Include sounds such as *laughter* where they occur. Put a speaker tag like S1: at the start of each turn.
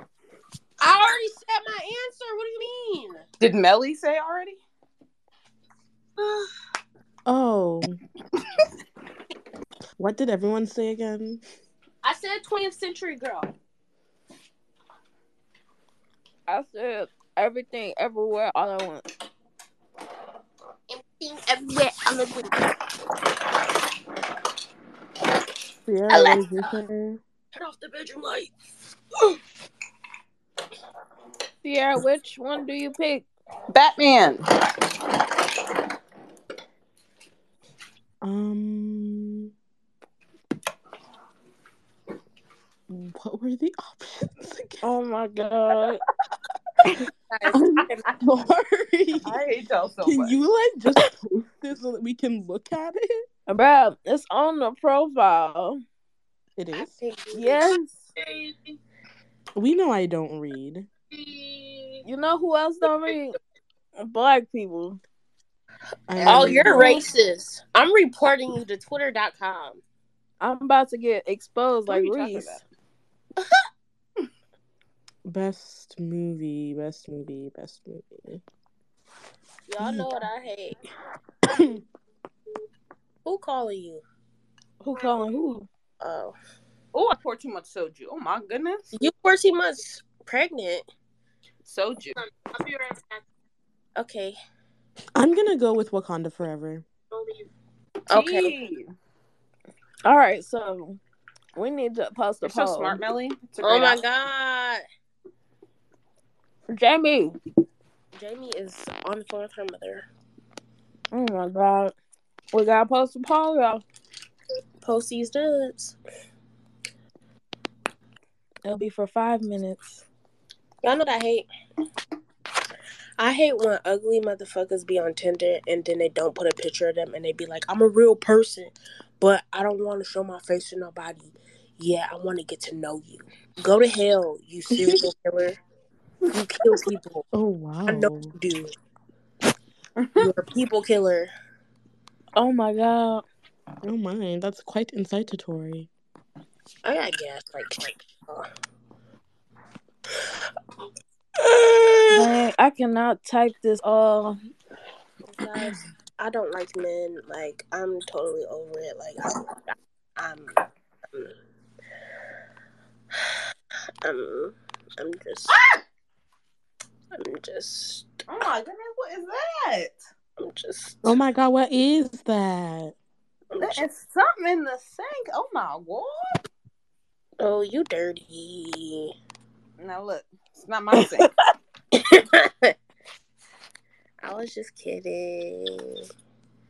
S1: I already said my answer. What do you mean?
S2: Did Melly say already?
S3: Oh. what did everyone say again?
S1: I said 20th century girl.
S4: I said everything, everywhere, all at once.
S5: Everything everywhere. I'm a good
S3: Sierra, what did you say?
S1: Turn off the bedroom light.
S4: Sierra, which one do you pick? Oh
S2: Batman.
S3: Um. What were the options *laughs* again?
S4: Oh my god.
S1: Guys, I
S3: I'm
S1: am not
S3: sorry.
S2: I hate y'all so
S3: Can
S2: much.
S3: you
S2: *laughs*
S3: like just post this so that we can look at it?
S4: Bruh, it's on the profile.
S3: It is.
S1: taking
S4: Yes.
S5: baby.
S3: We know I don't read.
S4: You know who else don't read? Black people.
S3: I
S1: this.
S3: mean,
S1: Oh, you're racist. I'm reporting you to twitter.com.
S4: I'm about to get exposed
S2: What are
S4: like
S2: you talking
S4: Reese.
S2: about?
S3: Best movie, best movie, best movie.
S1: Y'all know what I hate.
S6: *coughs*
S1: Who calling you?
S4: Who calling who?
S1: Oh.
S2: Oh, I poured too much soju. Oh my goodness,
S1: You 14 months pregnant.
S2: soju.
S5: I'll be right back.
S1: Okay.
S3: I'm gonna go with Wakanda Forever.
S5: Don't leave.
S1: Okay.
S2: Tea.
S4: All right, so we need to post a
S2: You're
S4: poll.
S2: so smart, Melly. It's a
S1: Oh
S2: great
S1: my
S2: outfit.
S1: god.
S4: Jamie.
S1: Jamie is on the phone with her mother.
S4: Oh my god. We gotta post a poll y'all.
S1: Post these duds.
S4: It'll be for five minutes.
S1: Y'all know what I hate? I hate when ugly motherfuckers be on Tinder and then they don't put a picture of them and they be like, I'm a real person, but I don't want to show my face to nobody. Yeah, I want to get to know you. Go to hell,
S4: *laughs*
S1: you serial killer. You kill people.
S3: Oh
S1: I know
S3: wow.
S1: you do.
S4: *laughs*
S1: You're a people killer.
S4: Oh my god.
S3: Oh my, that's quite incitatory.
S1: I got gas like uh, shit.
S4: Dang, I cannot type this all.
S1: Guys, I don't like men. Like I'm totally over it. Like I'm, I'm, I'm, I'm, I'm just, I'm just,
S2: Oh my goodness, what is that?
S1: I'm just,
S3: Oh my god, what is that?
S1: I'm
S2: That
S1: just.
S2: is something in the sink. Oh my god.
S1: Oh, you dirty. *laughs*
S2: Now look, it's not my sink.
S1: I was just kidding.